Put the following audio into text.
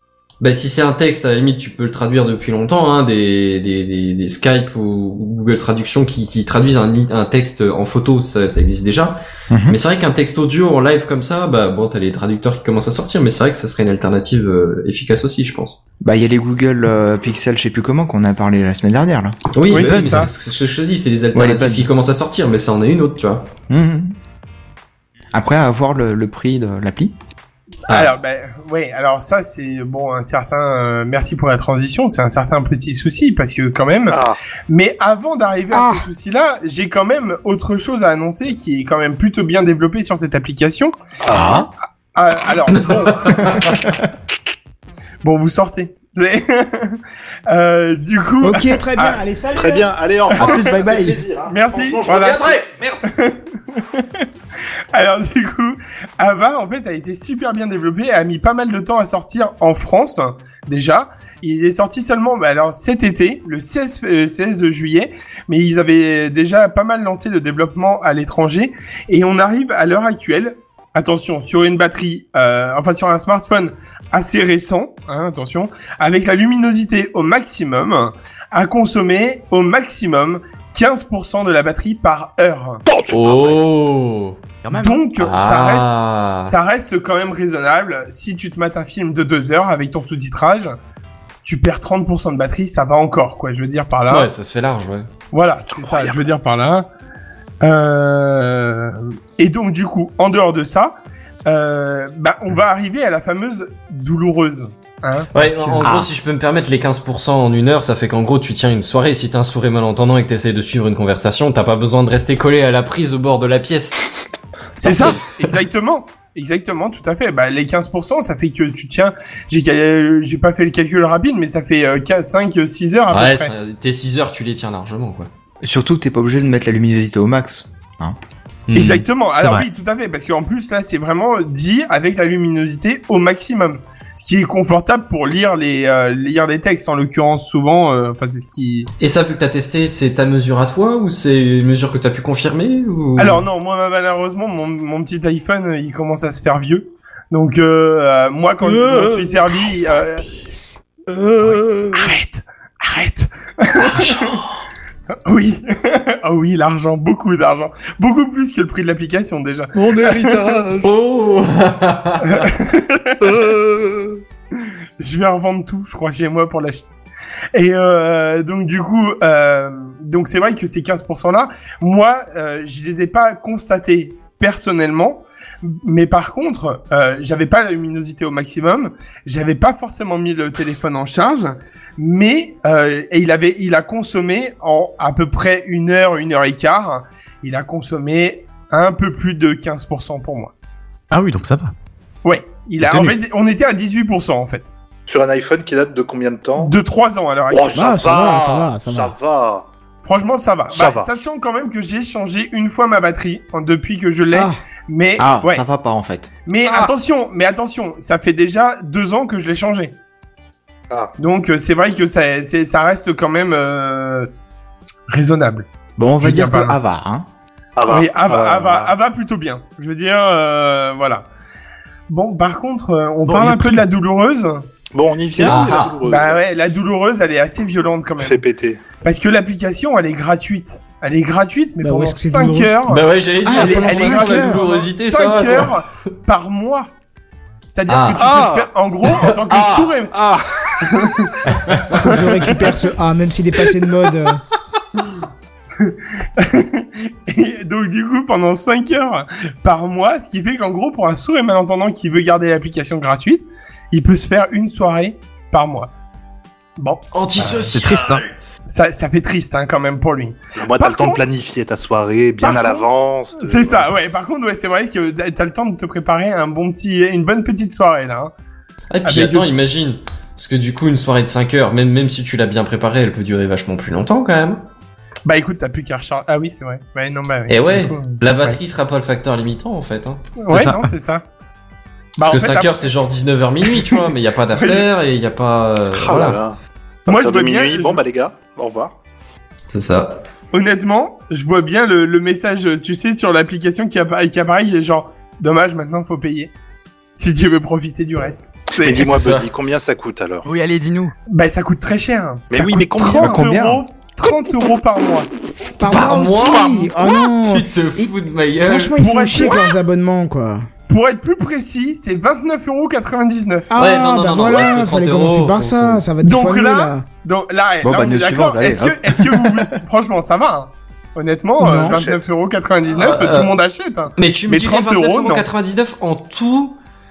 Bah, si c'est un texte, à la limite, tu peux le traduire depuis longtemps, hein, des, des, des, des Skype ou, ou Google Traduction qui, qui traduisent un, un texte en photo, ça, ça existe déjà. Mhm. Mais c'est vrai qu'un texte audio en live comme ça, bah bon, t'as les traducteurs qui commencent à sortir, mais c'est vrai que ça serait une alternative euh, efficace aussi, je pense. Bah il y a les Google euh, Pixel, je sais plus comment, qu'on a parlé la semaine dernière là. Oui, Oui, bah c'est oui, mais ça. c'est ce que je, je te dis, c'est des les alternatives buds. qui commencent à sortir, mais ça en est une autre, tu vois. Mhm. Après avoir le, le prix de l'appli. Ah. Alors, ben, ouais, alors ça, c'est, bon, un certain, euh, merci pour la transition, c'est un certain petit souci, parce que quand même, Ah, mais avant d'arriver Ah. à ce souci-là, j'ai quand même autre chose à annoncer qui est quand même plutôt bien développée sur cette application. Ah. Ah, alors, bon. bon, vous sortez. C'est- euh, du coup, Ok, très bien. Ah. Allez, salut. très bien, allez, en En plus bye bye. Merci. hein. Franchement, je Voilà. reviendrai. Merde. Alors du coup, Ava en fait a été super bien développée, a mis pas mal de temps à sortir en France déjà. Il est sorti seulement bah, alors cet été, le 16, euh, 16 juillet, mais ils avaient déjà pas mal lancé le développement à l'étranger et on arrive à l'heure actuelle. Attention, sur une batterie, euh, enfin sur un smartphone assez récent, hein, attention, avec la luminosité au maximum, à consommer au maximum 15% de la batterie par heure. Oh Quand même. Donc ça reste ah. ça reste quand même raisonnable. Si tu te mates un film de deux heures avec ton sous-titrage, tu perds 30% de batterie, ça va encore, quoi. Je veux dire par là. Ouais, ça se fait large, ouais. Voilà, c'est ça, je veux dire par là. Euh, Et donc, du coup, en dehors de ça, euh, bah, on va arriver à la fameuse douloureuse. Hein, Ouais, parce en, que- en gros, si je peux me permettre, les 15% en une heure, ça fait qu'en gros, tu tiens une soirée. Si t'es un sourd et malentendant et que t'essayes de suivre une conversation, t'as pas besoin de rester collé à la prise au bord de la pièce. C'est ça, exactement. Exactement, tout à fait. Bah, les 15%, ça fait que tu tiens. J'ai cal- j'ai pas fait le calcul rapide, mais ça fait euh, 5-6 heures Ah, à peu ouais, près. ça- tes 6 heures, tu les tiens largement, quoi. Surtout que t'es pas obligé de mettre la luminosité au max. Hmm. Mhm. Exactement. Alors vrai. oui, tout à fait, parce qu'en plus là, c'est vraiment dit avec la luminosité au maximum, ce qui est confortable pour lire les euh, lire les textes en l'occurrence souvent. euh, Enfin, c'est ce qui. Et ça, vu que t'as testé, c'est ta mesure à toi ou c'est une mesure que t'as pu confirmer ou... Alors non, moi malheureusement, mon, mon petit iPhone, euh, il commence à se faire vieux. Donc euh, euh, moi, quand je m'en suis servi, euh, euh, arrête, arrête. oui, oh oui, l'argent, beaucoup d'argent, beaucoup plus que le prix de l'application déjà. Mon héritage. Oh je vais revendre tout, je crois, chez moi pour l'acheter. Et euh, donc du coup, euh, donc c'est vrai que ces 15% là, moi, euh, je les ai pas constatés personnellement, mais par contre, euh, j'avais pas la luminosité au maximum, j'avais pas forcément mis le téléphone en charge, mais euh, et il avait, il a consommé en à peu près une heure, une heure et quart, il a consommé un peu plus de 15% pour moi. Ah oui, donc ça va. Ouais, il a. En Tenu. fait, on était à 18% en fait. Sur un iPhone qui date de combien de temps De 3 ans à l'heure Oh, actuelle. ça, Ah, va, ça va, ça va, ça va. va. Franchement, ça va. Ça Bah, va. Sachant quand même que j'ai changé une fois ma batterie hein, depuis que je l'ai. Mais, Ah, ouais. ça va pas en fait. mais Ah. attention, mais attention, ça fait déjà deux ans que je l'ai changé. Donc euh, c'est vrai que ça, c'est- ça reste quand même euh, raisonnable. Bon, on Je va dire que veux pas- Ava, hein. Ah, Oui, ah, Ava, Ava, Ava plutôt bien. Je veux dire, euh, voilà. Bon, par contre, euh, on Bon, parle le un peu de la douloureuse. Bon, on y vient, mais la Ah, douloureuse. Bah ouais, la douloureuse, elle est assez violente quand même. Fait péter. Parce que l'application, elle est gratuite. Elle est gratuite, mais Bah ouais, pendant c'est 5 douloureux. heures. Bah ouais, j'allais dire, Ah, elle, est- pendant elle est cinq heures, gratuite la doulourosité, ça 5 va, quoi. heures par mois. C'est-à-dire Ah. que tu peux Ah. te faire, en gros, en tant que sourd et- Faut que je récupère ce A, même s'il est passé de mode. euh. Et donc du coup pendant 5 heures par mois, ce qui fait qu'en gros pour un sourd et malentendant qui veut garder l'application gratuite, il peut se faire une soirée par mois. Bon. Antisocial. C'est triste, hein. Ça, ça fait triste hein, quand même pour lui. Moi, t'as Par le temps de contre- planifier ta soirée bien Par à contre- l'avance. Ah, de- C'est ça, ouais. Par contre, ouais, c'est vrai que t'as t'as le temps de te préparer un bon petit, une bonne petite soirée là. hein. Ah, et puis Avec attends, le- imagine. Parce que du coup, une soirée de 5 heures, même, même si tu l'as bien préparée, elle peut durer vachement plus longtemps quand même. Bah écoute, t'as plus qu'à recharger. Ah oui, c'est vrai. Ouais, non, bah, Et Eh ouais, du coup, la ouais. batterie sera pas le facteur limitant en fait. Hein. Ouais, non, c'est ça. Bah, Parce en que fait, 5 après- heures, c'est genre 19h minuit, tu vois, mais il a pas d'after et il y a pas. euh, Ah voilà. là là. À Moi, je partir de veux bien- minuit, Bon, bah les gars, au revoir. C'est ça. Honnêtement, je vois bien le, le message, tu sais, sur l'application qui apparaît, qui apparaît, il est genre, dommage, maintenant faut payer. Si tu veux profiter du reste. Mais dis-moi, c'est ça. Buddy, combien ça coûte alors Oui, allez, dis-nous. Bah, ça coûte très cher. Mais Ça oui, coûte mais combien 30 Bah, combien euros, 30 euros par mois. Par, Par mois, mois aussi Oh non Tu te fous de ma gueule. Franchement, ils Pour font être- chier avec leurs abonnements, quoi. Pour être plus précis, c'est 29,99 euros. Ah, Ouais, non, non, bah non, non, voilà, parce que fallait 30 euros, commencer par faut- ça, ça va être Donc fois mieux, là, Donc là, Bon, là, bah, on ne est suivante, d'accord. allez, Est-ce hop. que, est-ce que vous... Franchement, ça va. hein. Honnêtement, euh, Non. 29,99€, Ah, tout euh, le monde achète. hein. Mais tu me Mais dirais 30 euros, 29,99€ en tout,